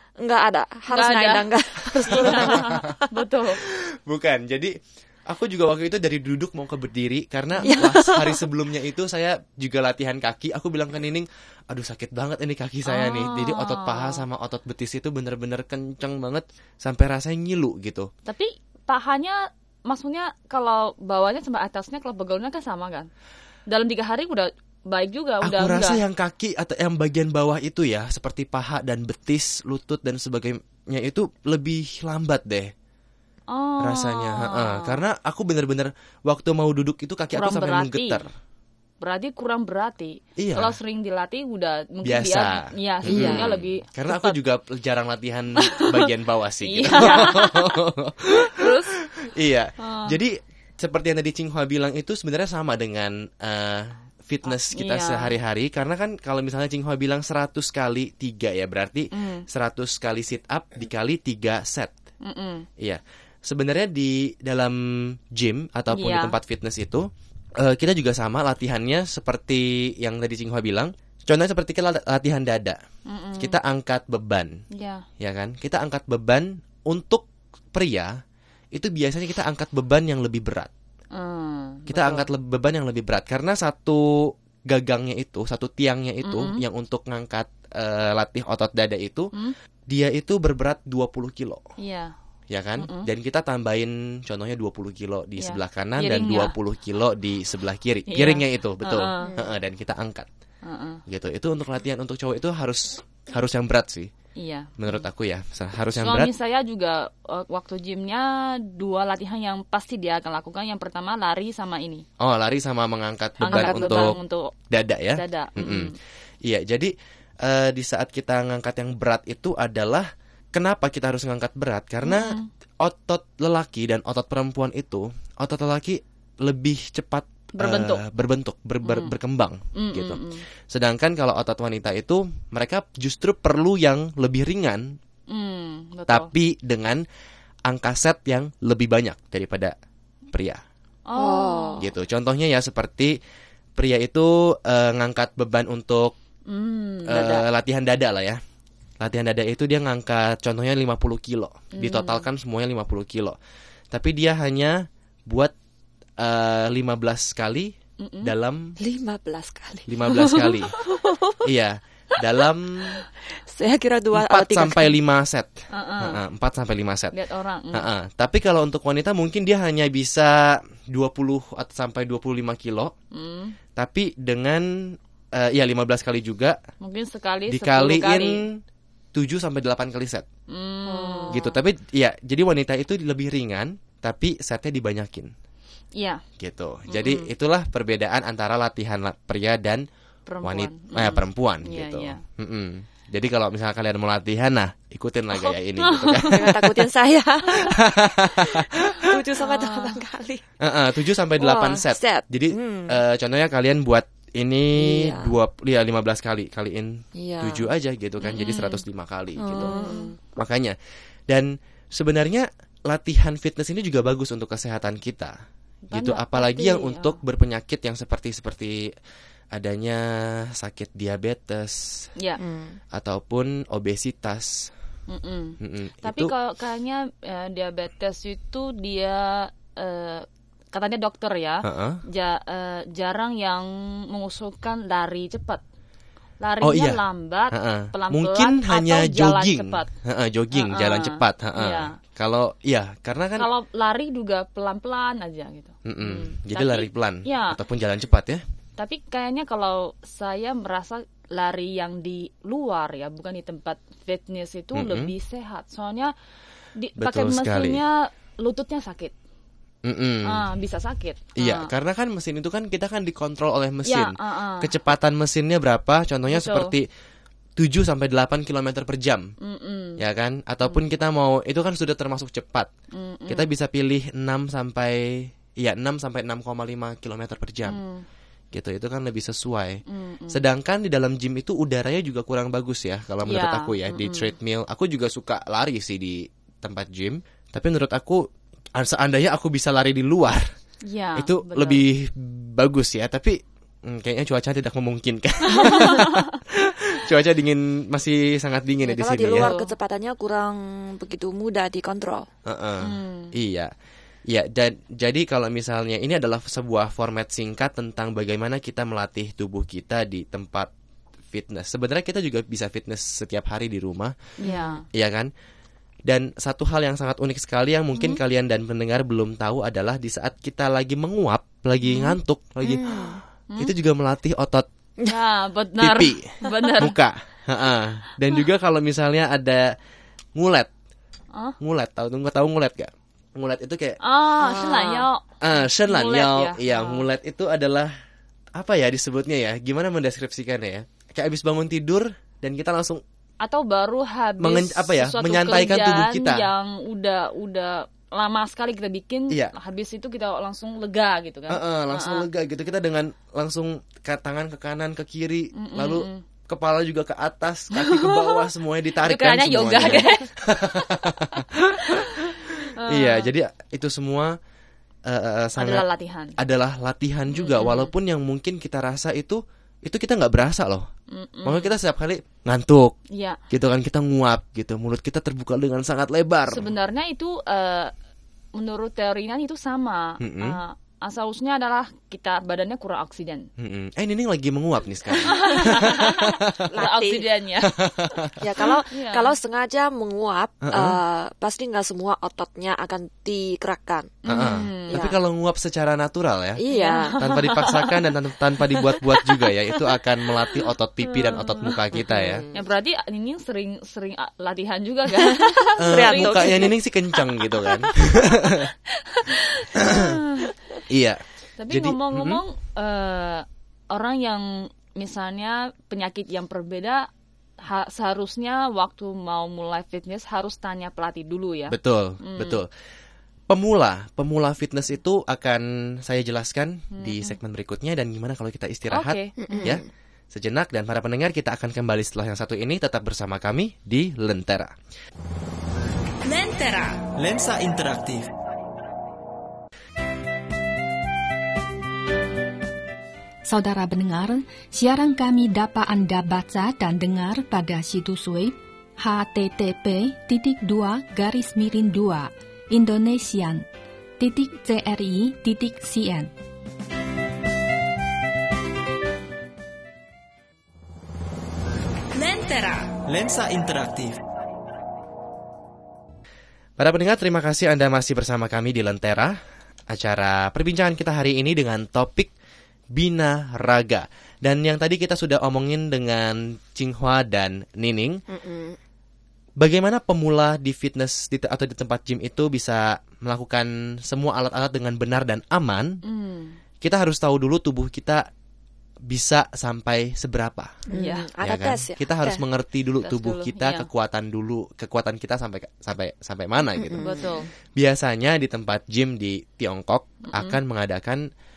nggak ada, harus Nggak naik ada. tangga, harus turun tangga. betul. bukan. Jadi aku juga waktu itu dari duduk mau ke berdiri karena Ya. pas hari sebelumnya itu saya juga latihan kaki. Aku bilang ke Nining, aduh sakit banget ini kaki saya nih. Jadi otot paha sama otot betis itu bener-bener kenceng banget sampai rasanya ngilu gitu. Tapi pahanya maksudnya kalau bawahnya sama atasnya kalau begalnya kan sama kan. Dalam tiga hari udah baik juga, Aku udah rasa enggak. yang kaki atau yang bagian bawah itu ya, seperti paha dan betis, lutut dan sebagainya itu lebih lambat deh Oh. rasanya. Heeh. Karena aku bener-bener waktu mau duduk itu kaki aku Kurang sampai berarti. menggetar. Berarti kurang berarti. Iya. Kalau sering dilatih udah mungkin Biasa. dia ya sebenarnya Mm. lebih Karena aku juga jarang latihan bagian bawah sih. gitu. Iya. Terus iya. Ah. Jadi seperti yang tadi Cinghua bilang itu sebenarnya sama dengan eh, fitness kita iya. sehari-hari karena kan kalau misalnya Cinghua bilang 100 kali 3 ya berarti Mm. 100 kali sit up dikali 3 set. mm-mm. Iya. Sebenarnya di dalam gym ataupun di Iya. tempat fitness itu eh, kita juga sama latihannya seperti yang tadi Cinghua bilang. Contohnya seperti kita lat- latihan dada. Mm-mm. Kita angkat beban, Ya. ya kan? Kita angkat beban untuk pria itu biasanya kita angkat beban yang lebih berat. Mm, Kita betul. angkat beban yang lebih berat karena satu gagangnya itu, satu tiangnya itu Mm-mm. yang untuk ngangkat eh, latih otot dada itu, Mm. dia itu berberat 20 kilo. Iya. Ya kan? Mm-mm. Dan kita tambahin contohnya 20 kilo di Iya. sebelah kanan dan Kiringnya. 20 kilo di sebelah kiri. Kiringnya itu, betul. Uh-uh. Heeh, dan kita angkat. Mm-mm. Gitu. Itu untuk latihan untuk cowok itu harus harus yang berat sih Iya. menurut aku ya. Harus yang Suami berat. saya juga eh, waktu gymnya dua latihan yang pasti dia akan lakukan. Yang pertama lari sama ini. Oh, lari sama mengangkat beban Angkat untuk beban untuk dada ya. dada. Mm. Iya, jadi eh, di saat kita ngangkat yang berat itu adalah kenapa kita harus ngangkat berat? Karena otot lelaki dan otot perempuan itu, otot lelaki lebih cepat Berbentuk. berbentuk, ber- ber- berkembang Mm, gitu. mm, mm. Sedangkan kalau otot wanita itu mereka justru perlu yang lebih ringan Mm, betul. tapi dengan angka set yang lebih banyak daripada pria. oh. Gitu. Contohnya ya seperti pria itu eh, ngangkat beban untuk Mm, eh, latihan dada lah ya. Latihan dada itu dia ngangkat contohnya 50 kilo, Hmm. ditotalkan semuanya 50 kilo. Tapi dia hanya buat eh, 15 kali dalam 15 kali. 15 kali. iya, dalam Saya kira dua 4 atau tiga sampai kali. 5 set. Heeh, 4 sampai 5 set. Lihat orang. mm. Heeh. Tapi kalau untuk wanita mungkin dia hanya bisa 20 atau sampai 25 kilo. Mm. Tapi dengan eh, ya 15 kali juga Mungkin sekali 10 kali. Dikaliin 7 sampai 8 kali set. Mm. Gitu. Tapi ya jadi wanita itu lebih ringan tapi setnya dibanyakin Iya, gitu. Jadi itulah perbedaan antara latihan la- pria dan perempuan. wanita eh, perempuan Iya, gitu. iya. Mm-mm. Jadi kalau misalnya kalian mau latihan nah ikutin lah gaya ini gitu kan. Jangan takutin saya. 7 sampai 8 kali. Heeh, 7 sampai 8 set. set. Jadi Hmm. eh, contohnya kalian buat ini Iya. dua ya 15 kali kaliin Iya. 7 aja gitu kan. Jadi 105 kali gitu. Hmm. Makanya dan sebenarnya latihan fitness ini juga bagus untuk kesehatan kita. Gitu Banyak, apalagi pasti, yang ya. untuk berpenyakit yang seperti seperti adanya sakit diabetes Iya. Hmm. ataupun obesitas. Mm-mm. Mm-mm. Tapi Itu kalau kayaknya eh, diabetes itu dia eh, katanya dokter ya, Heeh. ja- eh, jarang yang mengusulkan lari cepat. Larinya Oh, iya. lambat, Heeh. pelan-pelan Mungkin atau hanya jalan jogging. cepat. Heeh, jogging, Heeh. jalan cepat, heeh. Iya. Kalau ya, karena kan Kalau lari juga pelan-pelan aja gitu. Mm-mm. Hmm. Jadi Tapi- lari pelan Ya. ataupun jalan cepat ya. Tapi kayaknya kalau saya merasa lari yang di luar ya, bukan di tempat fitness itu Mm-mm. lebih sehat. Soalnya di, Betul pakai sekali. mesinnya lututnya sakit. Mm-mm. Ah, bisa sakit. Iya, Ah. karena kan mesin itu kan kita kan dikontrol oleh mesin. Ya, ah, ah. Kecepatan mesinnya berapa? Contohnya Betul. seperti 7 sampai 8 km per jam. Mm-mm. Ya kan? Ataupun kita mau itu kan sudah termasuk cepat. Mm-mm. Kita bisa pilih 6 sampai ya 6 sampai 6,5 km per jam. Mm. Gitu. Itu kan lebih sesuai. Mm-mm. Sedangkan di dalam gym itu udaranya juga kurang bagus ya kalau menurut Ya, aku ya di mm-mm. treadmill. Aku juga suka lari sih di tempat gym, tapi menurut aku seandainya aku bisa lari di luar Ya, itu benar. lebih bagus ya, tapi hmm, kayaknya cuaca tidak memungkinkan. cuaca dingin masih sangat dingin ya, Ya, di kalau sini di luar ya. kecepatannya kurang begitu mudah dikontrol. Heeh. Hmm. Iya. Ya, dan jadi kalau misalnya ini adalah sebuah format singkat tentang bagaimana kita melatih tubuh kita di tempat fitness. Sebenarnya kita juga bisa fitness setiap hari di rumah, Ya. iya kan? Dan satu hal yang sangat unik sekali yang mungkin hmm. kalian dan pendengar belum tahu adalah di saat kita lagi menguap, lagi hmm. ngantuk, lagi hmm. itu hmm. juga melatih otot ya, benar. pipi, benar. muka. Dan juga kalau misalnya ada ngulet, oh. ngulet tahu tunggu tahu ngulet gak? Ngulet itu kayak ah, oh, ah, shenlan ah, yao. ya, iya, oh. ngulet itu adalah apa ya disebutnya ya? Gimana mendeskripsikannya ya? Kayak abis bangun tidur dan kita langsung atau baru habis Mengen- apa ya, sesuatu menyantaikan tubuh kita. yang udah udah lama sekali kita bikin, Iya. habis itu kita langsung lega gitu kan. eh, eh, langsung Ah, ah. lega gitu. Kita dengan langsung ke tangan ke kanan ke kiri, Mm, mm, lalu mm. kepala juga ke atas, kaki ke bawah semuanya ditarik kan kayaknya yoga semuanya. deh. Iya, jadi itu semua eh, sangat Adalah latihan. adalah latihan juga walaupun yang mungkin kita rasa itu itu kita nggak berasa loh. Mm-mm. Makanya kita setiap kali ngantuk, Iya. gitu kan kita nguap gitu, mulut kita terbuka dengan sangat lebar. Sebenarnya itu eh, menurut teorinya itu sama. Mm-mm. Eh, asal usulnya adalah kita badannya kurang oksigen. Mm-mm. Eh ini lagi menguap nih sekarang. Kurang oksigennya. Ya kalau Iya. kalau sengaja menguap, Uh-uh. eh, pasti nggak semua ototnya akan digerakkan. Heeh. Hmm. Tapi Ya. kalau nguap secara natural ya, Iya. tanpa dipaksakan dan tan- tanpa dibuat-buat juga ya, itu akan melatih otot pipi dan otot muka kita ya. Ya berarti ini sering sering ah, latihan juga kan? Sering. mukanya Nining sih kencang gitu kan. Iya. Tapi Jadi, ngomong-ngomong eh, orang yang misalnya penyakit yang berbeda ha- seharusnya waktu mau mulai fitness harus tanya pelatih dulu ya. Betul, betul. Pemula, pemula fitness itu akan saya jelaskan di segmen berikutnya dan gimana kalau kita istirahat Oke. ya. Sejenak dan para pendengar kita akan kembali setelah yang satu ini tetap bersama kami di Lentera. Lensa interaktif. Saudara pendengar, siaran kami dapat Anda baca dan dengar pada situs web http titik dua garis miring dua Indonesian titik CRI titik CN Lentera. Lensa interaktif. Para pendengar, terima kasih Anda masih bersama kami di Lentera. Acara perbincangan kita hari ini dengan topik Bina Raga. Dan yang tadi kita sudah omongin dengan Cinghua dan Nining. Bagaimana pemula di fitness di, atau di tempat gym itu bisa melakukan semua alat-alat dengan benar dan aman? Hmm. Kita harus tahu dulu tubuh kita bisa sampai seberapa. Iya. Hmm, ada ya kan? tes ya. Kita harus Tes. mengerti dulu Tes tubuh dulu, kita, iya. kekuatan dulu, kekuatan kita sampai sampai sampai mana gitu. Betul. Biasanya di tempat gym di Tiongkok akan mengadakan